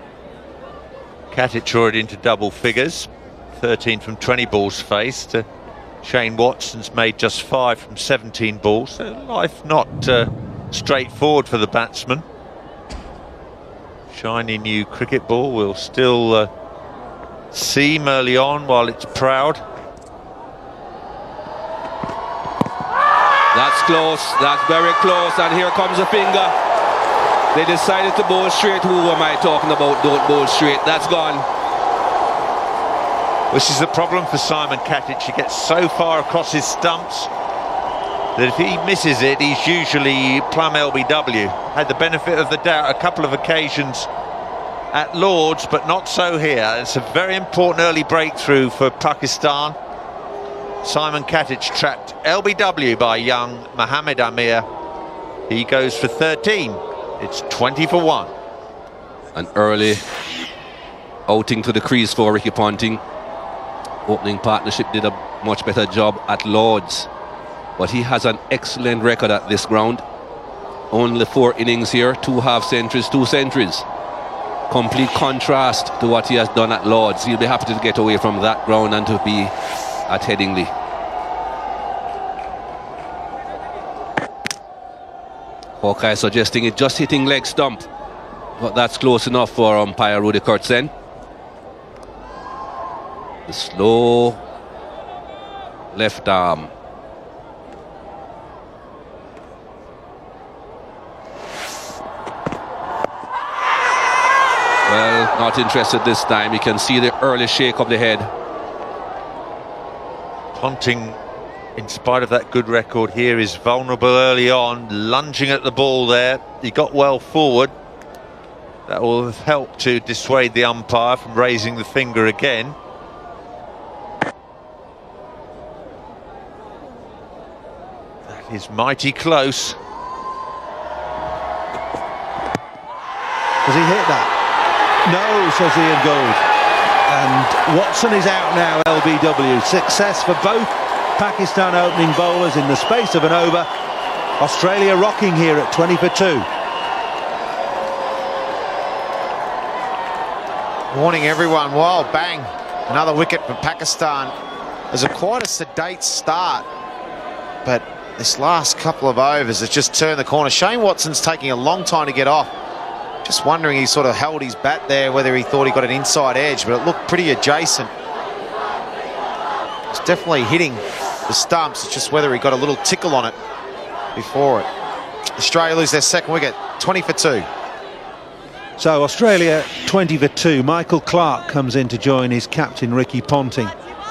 Katich already into double figures. 13 from 20 balls faced. Uh, Shane Watson's made just five from 17 balls. Life not uh, straightforward for the batsman. Shiny new cricket ball will still uh, seam early on while it's proud. That's close. That's very close. And here comes a finger. They decided to bowl straight. Who am I talking about? Don't bowl straight. That's gone. This is the problem for Simon Katich. He gets so far across his stumps that if he misses it, he's usually plumb LBW. Had the benefit of the doubt a couple of occasions at Lords, but not so here. It's a very important early breakthrough for Pakistan. Simon Katich trapped LBW by young Mohammad Amir. He goes for 13. It's 20 for 1. An early outing to the crease for Ricky Ponting opening partnership did a much better job at Lords. But he has an excellent record at this ground. Only four innings here, two half centuries, two centuries. Complete contrast to what he has done at Lords. He'll be happy to get away from that ground and to be at Headingley. Hawkeye suggesting it just hitting leg stump. But that's close enough for umpire Rudi Koertzen. The slow left arm. Well, not interested this time. You can see the early shake of the head. Ponting, in spite of that good record here, is vulnerable early on, lunging at the ball there. He got well forward. That will help to dissuade the umpire from raising the finger again. That is mighty close. Does he hit that? No, says Ian Gould. And Watson is out now, LBW. Success for both Pakistan opening bowlers in the space of an over. Australia rocking here at 20 for 2. Warning everyone, wow, bang. Another wicket for Pakistan. Was a quite a sedate start, but this last couple of overs has just turned the corner. Shane Watson's taking a long time to get off. Just wondering he sort of held his bat there, whether he thought he got an inside edge, but it looked pretty adjacent. It's definitely hitting the stumps. It's just whether he got a little tickle on it before it. Australia lose their second wicket, 20 for 2. So Australia 20 for 2. Michael Clarke comes in to join his captain Ricky Ponting.